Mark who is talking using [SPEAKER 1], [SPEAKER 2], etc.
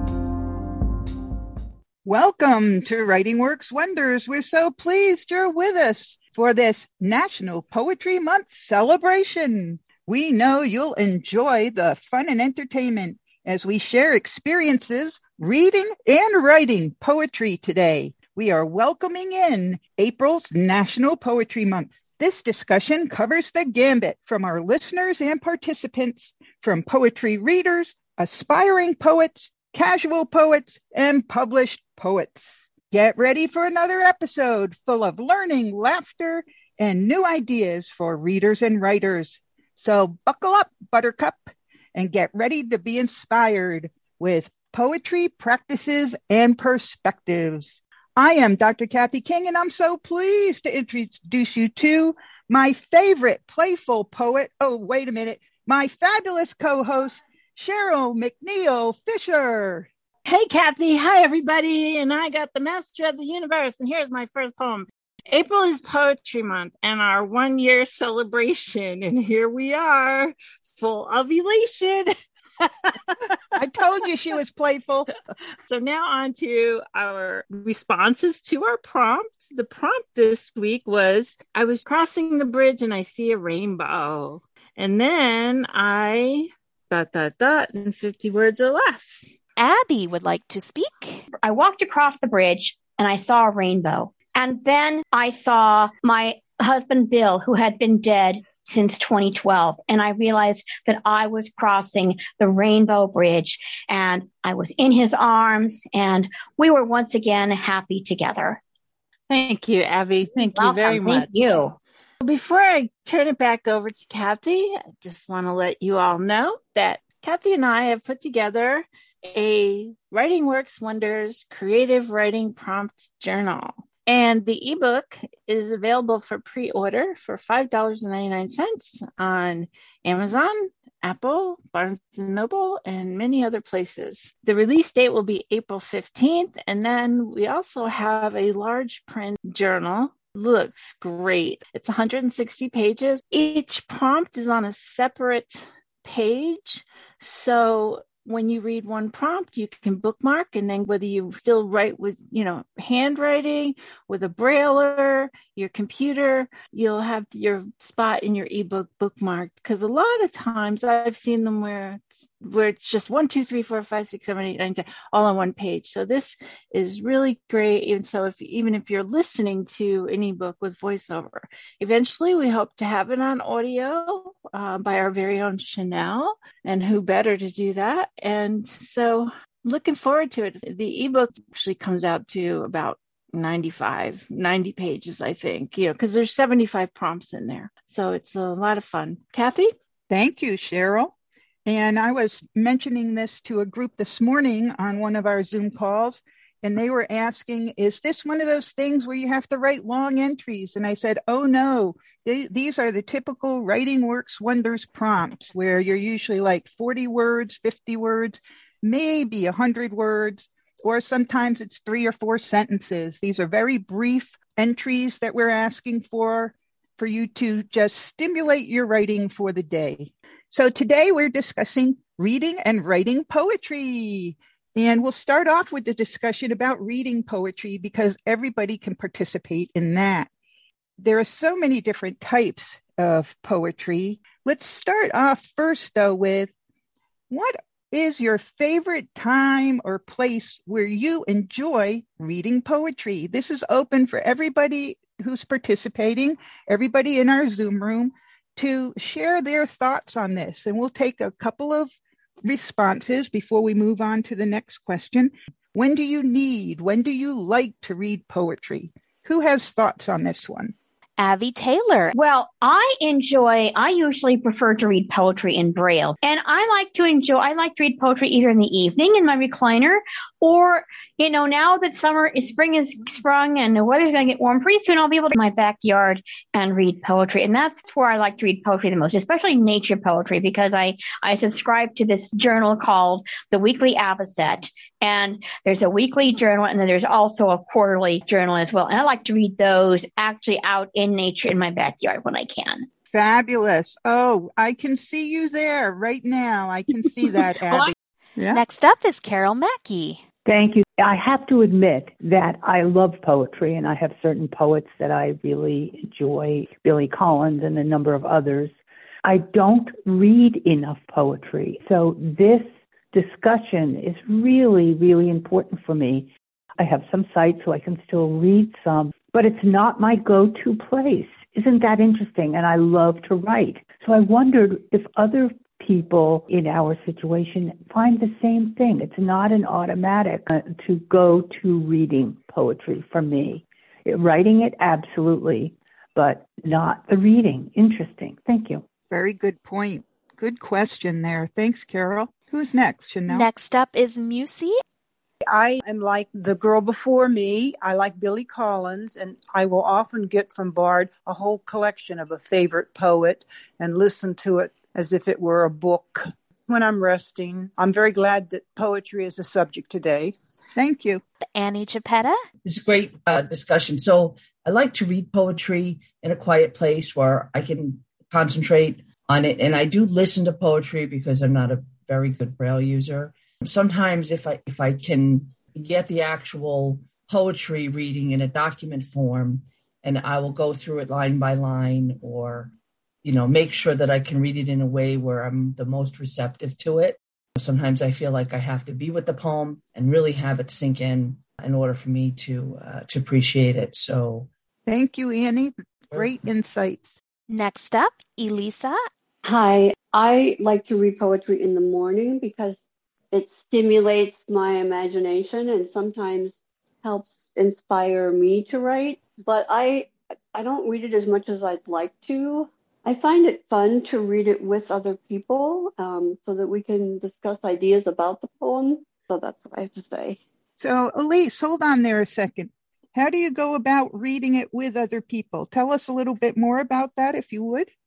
[SPEAKER 1] Welcome to Writing Works Wonders. We're so pleased you're with us for this National Poetry Month celebration. We know you'll enjoy the fun and entertainment as we share experiences reading and writing poetry today. We are welcoming in April's National Poetry Month. This discussion covers the gambit from our listeners and participants, from poetry readers, aspiring poets, casual poets, and published poets. Get ready for another episode full of learning, laughter, and new ideas for readers and writers. So buckle up, Buttercup, and get ready to be inspired with poetry practices and perspectives. I am Dr. Kathy King, and I'm so pleased to introduce you to my favorite playful poet. Oh, wait a minute. My fabulous co host, Cheryl McNeil Fisher.
[SPEAKER 2] Hey, Kathy. Hi, everybody. And I got the master of the universe. And here's my first poem. April is Poetry Month and our one year celebration. And here we are, full of elation.
[SPEAKER 1] I told you she was playful.
[SPEAKER 2] So now on to our responses to our prompt. The prompt this week was I was crossing the bridge and I see a rainbow. And then I dot dot dot in 50 words or less.
[SPEAKER 3] Abby would like to speak.
[SPEAKER 4] I walked across the bridge and I saw a rainbow. And then I saw my husband Bill, who had been dead since 2012. And I realized that I was crossing the Rainbow Bridge and I was in his arms and we were once again happy together.
[SPEAKER 2] Thank you, Abby. Thank
[SPEAKER 4] Welcome.
[SPEAKER 2] you very much.
[SPEAKER 4] Thank you.
[SPEAKER 2] Before I turn it back over to Kathy, I just want to let you all know that Kathy and I have put together a Writing Works Wonders creative writing prompt journal. And the ebook is available for pre order for $5.99 on Amazon, Apple, Barnes and Noble, and many other places. The release date will be April 15th. And then we also have a large print journal. Looks great. It's 160 pages. Each prompt is on a separate page. So when you read one prompt, you can bookmark, and then whether you still write with, you know, handwriting, with a brailler, your computer, you'll have your spot in your ebook bookmarked. Because a lot of times I've seen them where it's, where it's just one, two, three, four, five, six, seven, eight, nine, ten, all on one page. So this is really great. And so if even if you're listening to an ebook with voiceover, eventually we hope to have it on audio uh, by our very own Chanel, and who better to do that? And so looking forward to it. The ebook actually comes out to about 95, 90 pages, I think, you know, because there's 75 prompts in there. So it's a lot of fun. Kathy?
[SPEAKER 1] Thank you, Cheryl. And I was mentioning this to a group this morning on one of our Zoom calls, and they were asking, Is this one of those things where you have to write long entries? And I said, Oh, no. They, these are the typical Writing Works Wonders prompts where you're usually like 40 words, 50 words, maybe 100 words, or sometimes it's three or four sentences. These are very brief entries that we're asking for for you to just stimulate your writing for the day. So today we're discussing reading and writing poetry. And we'll start off with the discussion about reading poetry because everybody can participate in that. There are so many different types of poetry. Let's start off first, though, with what is your favorite time or place where you enjoy reading poetry? This is open for everybody who's participating, everybody in our Zoom room to share their thoughts on this. And we'll take a couple of responses before we move on to the next question. When do you need, when do you like to read poetry? Who has thoughts on this one?
[SPEAKER 3] Abby Taylor.
[SPEAKER 4] Well, I enjoy, I usually prefer to read poetry in Braille. And I like to enjoy, I like to read poetry either in the evening in my recliner Or, you know, now that summer is spring is sprung and the weather's going to get warm, pretty soon I'll be able to my backyard and read poetry. And that's where I like to read poetry the most, especially nature poetry, because I, I subscribe to this journal called the Weekly Avocet. And there's a weekly journal and then there's also a quarterly journal as well. And I like to read those actually out in nature in my backyard when I can.
[SPEAKER 1] Fabulous. Oh, I can see you there right now. I can see that, Abby.
[SPEAKER 3] Yeah. Next up is Carol Mackey.
[SPEAKER 5] Thank you. I have to admit that I love poetry and I have certain poets that I really enjoy, Billy Collins and a number of others. I don't read enough poetry. So this discussion is really, really important for me. I have some sites so I can still read some, but it's not my go-to place. Isn't that interesting? And I love to write. So I wondered if other people in our situation find the same thing. It's not an automatic uh, to go to reading poetry for me. It, writing it, absolutely, but not the reading. Interesting. Thank you.
[SPEAKER 1] Very good point. Good question there. Thanks, Carol. Who's next, Chanel?
[SPEAKER 3] Next up is Musi.
[SPEAKER 6] I am like the girl before me. I like Billy Collins, and I will often get from Bard a whole collection of a favorite poet and listen to it as if it were a book when I'm resting. I'm very glad that poetry is a subject today.
[SPEAKER 1] Thank you.
[SPEAKER 3] Annie Chiappetta.
[SPEAKER 7] It's a great uh, discussion. So I like to read poetry in a quiet place where I can concentrate on it. And I do listen to poetry because I'm not a very good braille user. Sometimes if I if I can get the actual poetry reading in a document form and I will go through it line by line or you know, make sure that I can read it in a way where I'm the most receptive to it. Sometimes I feel like I have to be with the poem and really have it sink in in order for me to uh, to appreciate it. So,
[SPEAKER 1] thank you, Annie. Great insights.
[SPEAKER 3] Next up, Elisa.
[SPEAKER 8] Hi, I like to read poetry in the morning because it stimulates my imagination and sometimes helps inspire me to write. But I I don't read it as much as I'd like to. I find it fun to read it with other people um, so that we can discuss ideas about the poem. So that's what I have to say.
[SPEAKER 1] So, Elise, hold on there a second. How do you go about reading it with other people? Tell us a little bit more about that, if you would.